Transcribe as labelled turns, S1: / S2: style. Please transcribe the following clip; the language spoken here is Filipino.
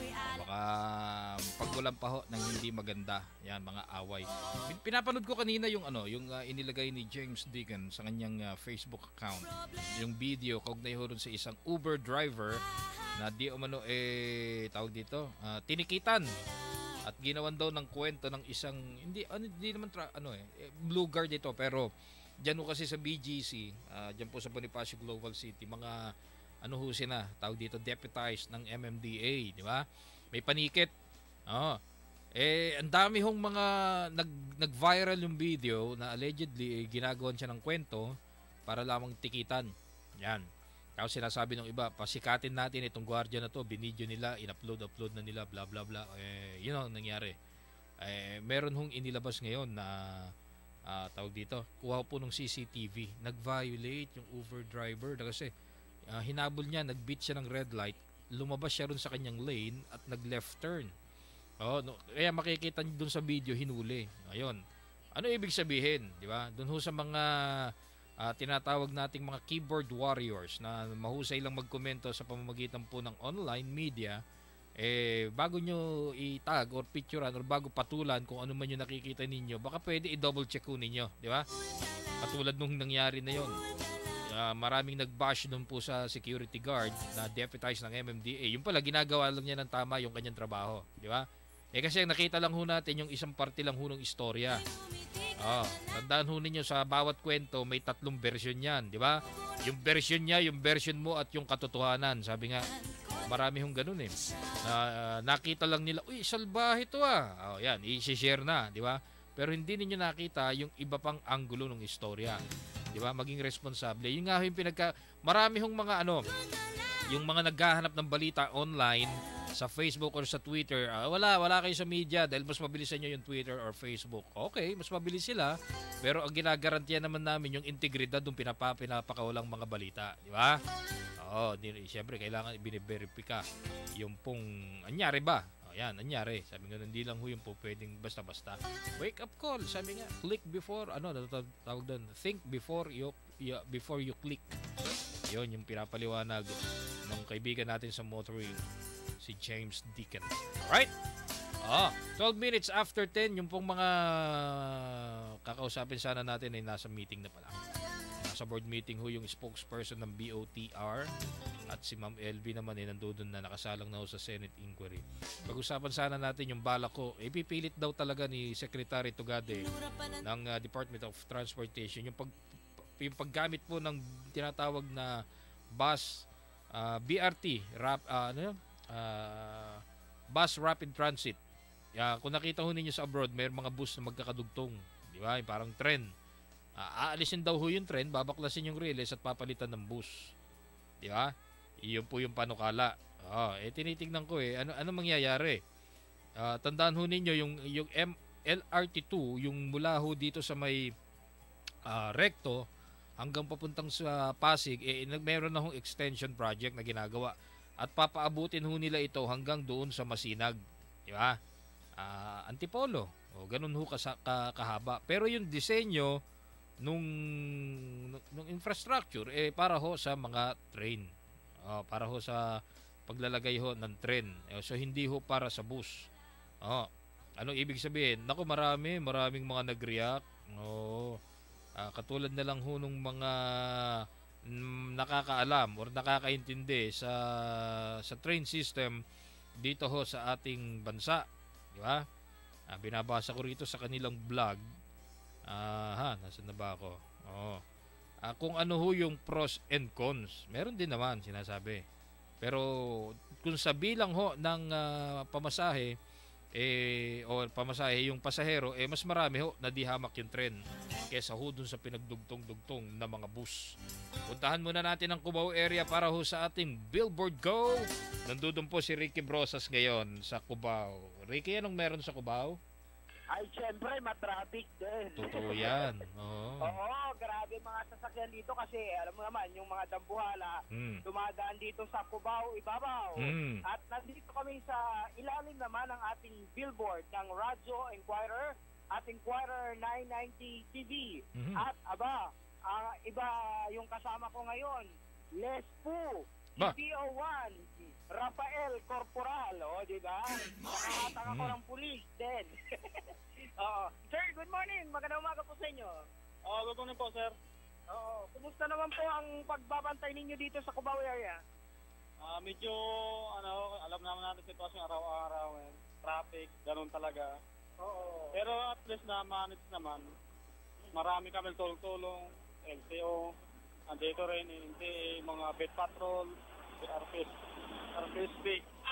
S1: Baka pagkulang pa ho ng hindi maganda. Yan, mga away. Pinapanood ko kanina yung ano, yung uh, inilagay ni James Deacon sa kanyang uh, Facebook account. Yung video, kaugnay ho sa isang Uber driver na di umano eh tawag dito, uh, tinikitan at ginawan daw ng kwento ng isang hindi ano hindi naman tra, ano eh, eh blue guard ito pero Diyan po kasi sa BGC, uh, ah, diyan po sa Bonifacio Global City, mga ano ho sila, tawag dito deputized ng MMDA, di ba? May panikit. Oh. Eh ang dami hong mga nag nag-viral yung video na allegedly eh, ginagawan siya ng kwento para lamang tikitan. Yan. Tapos sinasabi ng iba, pasikatin natin itong gwardiya na to, binidyo nila, in-upload, upload na nila, bla bla bla. Eh, yun ang nangyari. Eh, meron hong inilabas ngayon na uh, tawag dito, kuha po ng CCTV, nag-violate yung Uber driver kasi uh, hinabol niya, nag-beat siya ng red light, lumabas siya ron sa kanyang lane at nag-left turn. Oh, no, kaya makikita niyo dun sa video hinuli. Ayun. Ano ibig sabihin, di ba? Doon ho sa mga uh, tinatawag nating mga keyboard warriors na mahusay lang magkomento sa pamamagitan po ng online media, eh bago nyo i-tag or picturean or bago patulan kung ano man yung nakikita ninyo, baka pwede i-double check ko ninyo, di ba? Katulad nung nangyari na yon. Uh, maraming nag-bash doon po sa security guard na deputized ng MMDA. Yung pala, ginagawa lang niya ng tama yung kanyang trabaho. Di ba? Eh kasi nakita lang ho natin yung isang parte lang ho ng istorya. Oh, tandaan ho ninyo sa bawat kwento may tatlong version yan, di ba? Yung version niya, yung version mo at yung katotohanan. Sabi nga, Marami hong ganun eh. Na, uh, nakita lang nila, uy, salbahe to ah. Oh, yan, i-share na, di ba? Pero hindi ninyo nakita yung iba pang anggulo ng istorya. Di ba? Maging responsable. Yung nga yung pinagka... Marami hong mga ano, yung mga naghahanap ng balita online sa Facebook or sa Twitter, uh, wala, wala kayo sa media dahil mas mabilis sa inyo yung Twitter or Facebook. Okay, mas mabilis sila. Pero ang ginagarantiya naman namin yung integridad ng pinapa, pinapakawalang mga balita. Di ba? Oo, di, siyempre kailangan bine-verify yung pong anyari ba? O yan. Sabi nga, hindi lang ho yung po pwedeng basta-basta. Wake up call, sabi nga, click before, ano, tawag doon, think before you, you, before you click. Yun, yung pinapaliwanag ng kaibigan natin sa motoring si James Deacon. Alright? Oh, 12 minutes after 10, yung pong mga kakausapin sana natin ay nasa meeting na pala. Nasa board meeting ho yung spokesperson ng BOTR at si Ma'am LB naman ay nandoon na nakasalang na ho sa Senate inquiry. Pag-usapan sana natin yung bala ko, ipipilit daw talaga ni Secretary Tugade ng uh, Department of Transportation yung pag yung paggamit po ng tinatawag na bus uh, ah, BRT rap uh, ano uh, bus rapid transit. Uh, kung nakita ho ninyo sa abroad, may mga bus na magkakadugtong. Di ba? Parang tren. Uh, aalisin daw ho yung tren, babaklasin yung relays at papalitan ng bus. Di ba? Iyon po yung panukala. Oh, eh tinitingnan ko eh ano ano mangyayari. Uh, tandaan ho ninyo yung yung M LRT2 yung mula ho dito sa may uh, recto hanggang papuntang sa Pasig eh meron na hong extension project na ginagawa at papaabutin ho nila ito hanggang doon sa Masinag. Di ba? Uh, antipolo. O, ganun ho ka, kahaba. Pero yung disenyo nung, nung infrastructure, eh, para ho sa mga train. O, para ho sa paglalagay ho ng train. O, so, hindi ho para sa bus. O, ano ibig sabihin? Naku, marami, maraming mga nag-react. O, uh, katulad na lang ho nung mga nakakaalam or nakakaintindi sa sa train system dito ho sa ating bansa, di ba? Ah, binabasa ko rito sa kanilang blog. Ah, ha, nasaan na ba ako? Oo. Ah, kung ano ho yung pros and cons. Meron din naman sinasabi. Pero kung sa bilang ho ng uh, pamasahe, eh, o pamasahe yung pasahero, eh mas marami ho na dihamak yung tren kesa ho dun sa pinagdugtong-dugtong na mga bus. Puntahan muna natin ang Cubao area para ho sa ating Billboard Go. Nandudun po si Ricky Brosas ngayon sa Cubao. Ricky, anong meron sa Cubao?
S2: Ay, syempre, matraffic din.
S1: Totoo yan. Oo.
S2: Oo, grabe mga sasakyan dito kasi alam mo naman, yung mga dambuhala, mm. dumadaan dito sa Cubao, Ibabaw. Mm. At nandito kami sa ilalim naman ng ating billboard ng Radyo Inquirer at Inquirer 990 TV. Mm-hmm. At aba, uh, iba yung kasama ko ngayon. Les Pu, PO1, Rafael Corporal, o, oh, di ba? Nakahatang ako mm. ng pulis din. Oo. Sir, good morning. Magandang umaga po sa inyo.
S3: Oh, good morning po, sir.
S2: Oo. Kumusta naman po ang pagbabantay ninyo dito sa Cubao area?
S3: Ah, uh, medyo ano, alam naman natin sitwasyon araw-araw, eh. traffic, ganun talaga. Oo. Pero at least na manage naman. Marami kami tulong-tulong, LTO, andito rin, hindi mga bed patrol, RPS, RPSB.